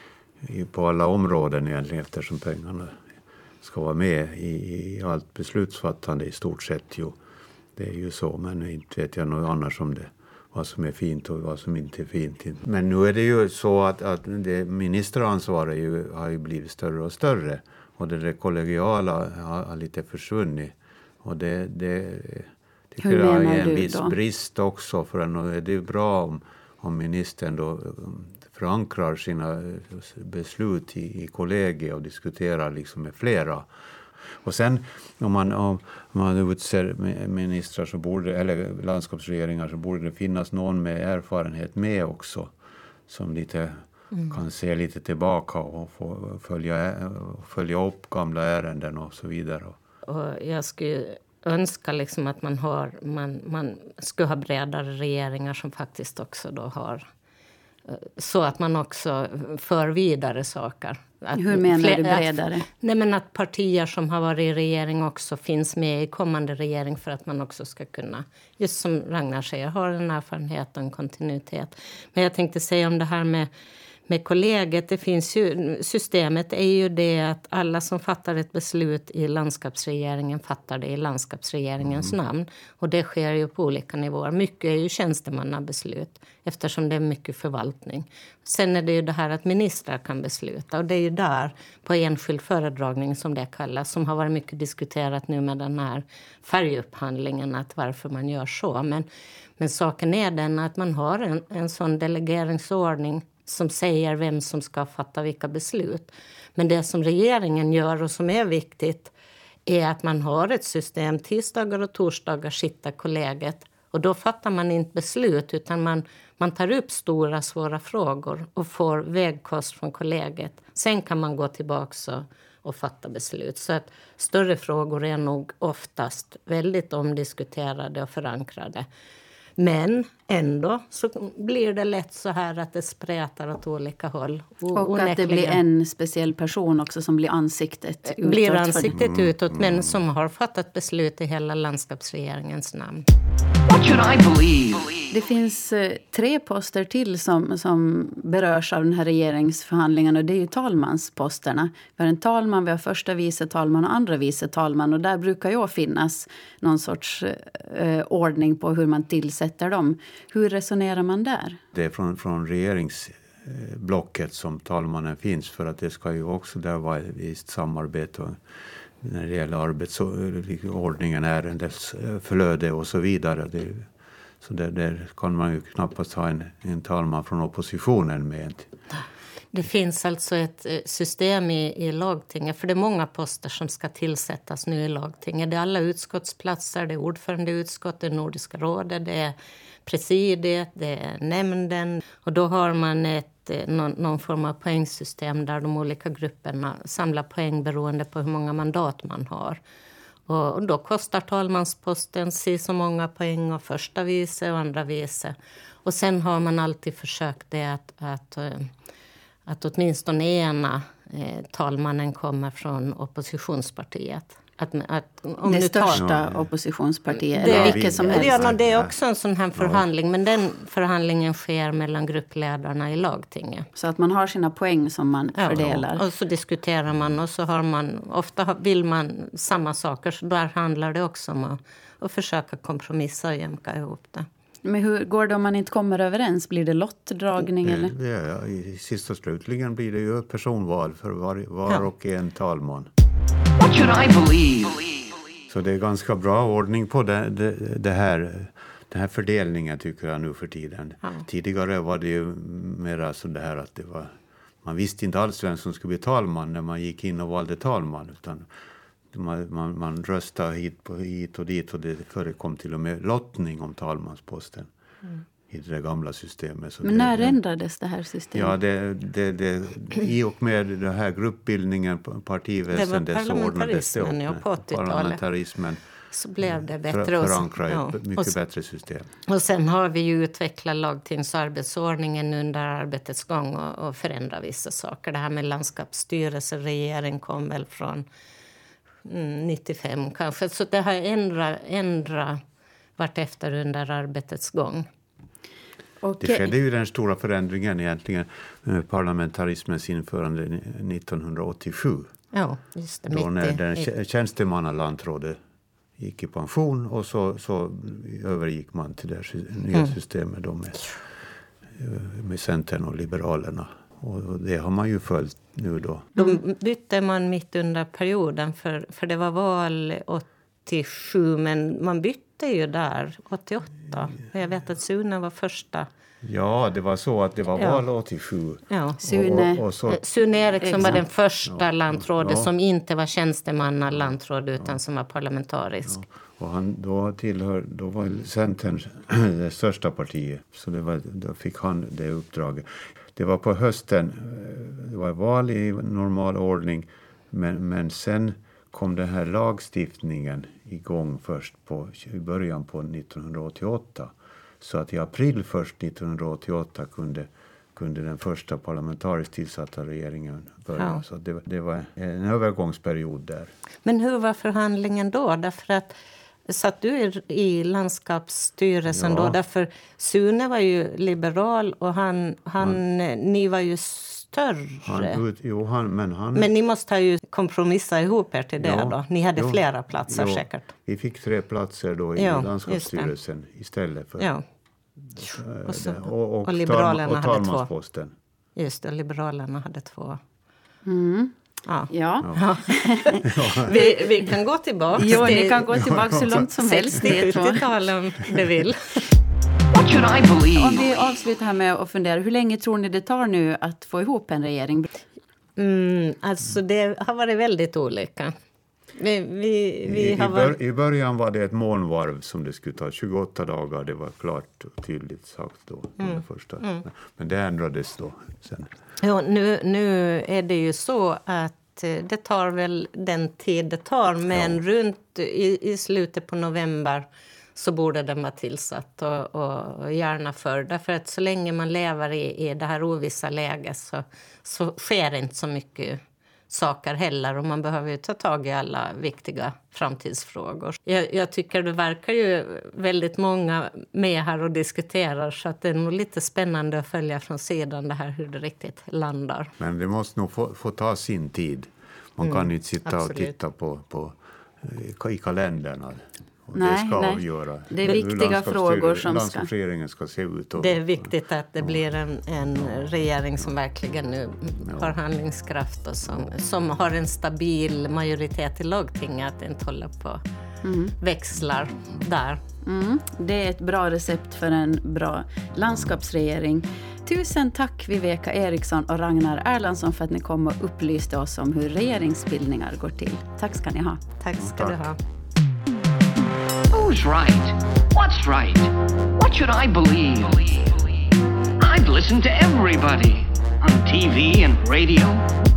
i, på alla områden egentligen eftersom pengarna ska vara med i, i allt beslutsfattande i stort sett. Jo. Det är ju så, men inte vet jag något annars om det. Vad som är fint och vad som inte är fint. Men nu är det ju så att, att det ministeransvaret ju, har ju blivit större och större. Och det kollegiala har, har lite försvunnit. Och det, det tycker Hur jag är en viss då? brist också. För det är ju bra om, om ministern då um, förankrar sina eh, beslut i, i kollegiet och diskuterar liksom med flera. Och sen om man, om man utser mi- ministrar så borde, eller landskapsregeringar så borde det finnas någon med erfarenhet med också. Som lite kan se lite tillbaka och få följa, följa upp gamla ärenden och så vidare. Och jag skulle önska liksom att man, har, man, man skulle ha bredare regeringar som faktiskt också då har så att man också för vidare saker. Att Hur menar du att- bredare? Nej, men att partier som har varit i regering också finns med i kommande regering för att man också ska kunna, just som Ragnar säger, ha en erfarenhet och en kontinuitet. Men jag tänkte säga om det här med, med kollegiet. Det finns ju, systemet är ju det att alla som fattar ett beslut i landskapsregeringen fattar det i landskapsregeringens namn. Och det sker ju på olika nivåer. Mycket är ju tjänstemannabeslut eftersom det är mycket förvaltning. Sen är det ju det här att ministrar kan besluta och det är ju där på enskild föredragning som det kallas som har varit mycket diskuterat nu med den här färgupphandlingen att varför man gör så. Men, men saken är den att man har en, en sån delegeringsordning som säger vem som ska fatta vilka beslut. Men det som regeringen gör och som är viktigt är att man har ett system. Tisdagar och torsdagar sitter kollegiet och då fattar man inte beslut utan man, man tar upp stora svåra frågor och får vägkost från kollegiet. Sen kan man gå tillbaka och, och fatta beslut. Så att större frågor är nog oftast väldigt omdiskuterade och förankrade. Men ändå så blir det lätt så här att det spretar åt olika håll. O- Och att det blir en speciell person också som blir ansiktet utåt. blir ansiktet utåt, men som har fattat beslut i hela landskapsregeringens namn. What should I believe? Det finns eh, tre poster till som, som berörs av den här regeringsförhandlingen. Och det är ju talmansposterna. Vi har en talman, vi har första vice talman och andra vice talman. Och där brukar ju finnas någon sorts eh, ordning på hur man tillsätter dem. Hur resonerar man där? Det är från, från regeringsblocket som talmannen finns för att det ska ju också där vara ett visst samarbete och när det gäller arbetsordningen, eh, ärendets eh, flöde och så vidare. Det, är så där, där kan man ju knappast ha en, en talman från oppositionen med. Det finns alltså ett eh, system i, i lagtinget, för det är många poster som ska tillsättas nu i lagtinget. Det är alla utskottsplatser, det är ordförande i utskottet, Nordiska rådet, det är presidiet, det är nämnden. Och då har man ett, eh, någon, någon form av poängsystem där de olika grupperna samlar poäng beroende på hur många mandat man har. Och då kostar talmansposten si så många poäng och första vice och andra vice. Och sen har man alltid försökt det att, att, eh, att åtminstone ena eh, talmannen kommer från oppositionspartiet. Att, att, om det största tar, oppositionspartiet, det, eller vilket som helst. Ja, det är också en sån här förhandling, men den förhandlingen sker mellan gruppledarna i lagtinget. Så att man har sina poäng som man ja, fördelar? och så diskuterar man och så har man, ofta vill man samma saker, så där handlar det också om att, att försöka kompromissa och jämka ihop det. Men hur går det om man inte kommer överens? Blir det lottdragning? Det, eller? Det, I sist och slutligen blir det ju personval för var, var ja. och en talman. What should I believe? Så det är ganska bra ordning på det, det, det här, den här fördelningen tycker jag nu för tiden. Ja. Tidigare var det ju mera så där att det var, man visste inte alls vem som skulle bli talman när man gick in och valde talman. Utan man, man, man röstade hit, på, hit och dit och det förekom till och med lottning om talmansposten. Mm i det gamla systemet. Så Men när det, ändrades det här systemet? Ja, det, det, det, I och med den här gruppbildningen, partiväsendet, så ordnades det upp. Ja, på parlamentarismen så blev det bättre. För, förankra ja. ett mycket och, bättre system. Och sen har vi ju utvecklat lagtings och arbetsordningen under arbetets gång och, och förändrat vissa saker. Det här med landskapsstyrelse, regering kom väl från mm, 95 kanske. Så det har ändrat, ändrat vartefter under arbetets gång. Okay. Det skedde ju den stora förändringen egentligen med parlamentarismens införande 1987. Ja, just det. Då när den tjänstemannalandrådet gick i pension och så, så övergick man till det nya mm. systemet då med, med Centern och Liberalerna. Och det har man ju följt nu då. Då bytte man mitt under perioden, för, för det var val 87 men man bytte ju där 88. Jag vet att Sune var första Ja, det var så att det var val 87. Ja. Sune, och, och så, Sune Eriksson var den första ja, lantrådet ja. som inte var tjänstemannalandråd utan som var parlamentarisk. Och han, då, tillhör, då var Centern det största partiet, så det var, då fick han det uppdraget. Det var på hösten, eh, det var val i normal ordning, men, men sen kom den här lagstiftningen igång först på, i början på 1988. Så att i april först 1988 kunde, kunde den första parlamentariskt tillsatta regeringen börja. Ja. Så det, det, var en övergångsperiod där. Men hur var förhandlingen då? Därför att Satt du i landskapsstyrelsen ja. då? Därför Sune var ju liberal och han, han, han ni var ju större. Han, jo, han, men, han, men ni måste ha ju komprissat ihop er till det ja, då? Ni hade jo, flera platser jo, säkert? Vi fick tre platser då i ja, landskapsstyrelsen istället för... Ja. Och, så, och, och, och Liberalerna och talmansposten. Just det, Liberalerna hade två. Mm. Ja. ja. ja. vi, vi kan gå tillbaka. Jo, ni kan gå tillbaka så långt som helst. 60-70-tal om du vill. Om vi avslutar här med att fundera, hur länge tror ni det tar nu att få ihop en regering? Mm, alltså det har varit väldigt olika. Vi, vi, vi I, varit... I början var det ett månvarv som det skulle ta 28 dagar. Det var klart och tydligt sagt då. Mm. Första. Mm. Men det ändrades då sen. Ja, nu, nu är det ju så att eh, det tar väl den tid det tar, men ja. runt i, i slutet på november så borde den vara tillsatt och, och gärna förr. Därför att så länge man lever i, i det här ovissa läget så, så sker inte så mycket saker heller och man behöver ju ta tag i alla viktiga framtidsfrågor. Jag, jag, tycker det verkar ju väldigt många med här och diskuterar så att det är nog lite spännande att följa från sidan det här hur det riktigt landar. Men det måste nog få, få ta sin tid. Man kan mm, inte sitta absolut. och titta på, på i kalendern nej, det ska nej. avgöra det är viktiga frågor som landskapsregeringen ska se ut. Och, det är viktigt att det blir en, en regering som verkligen nu har handlingskraft och som, som har en stabil majoritet i lagtinget, att inte hålla på mm. växlar där. Mm. Det är ett bra recept för en bra landskapsregering. Tusen tack Viveka Eriksson och Ragnar Erlandsson för att ni kom och upplyste oss om hur regeringsbildningar går till. Tack ska ni ha. Tack ska du ha. Who's right? What's right? What should I believe? I've listened to everybody on TV and radio,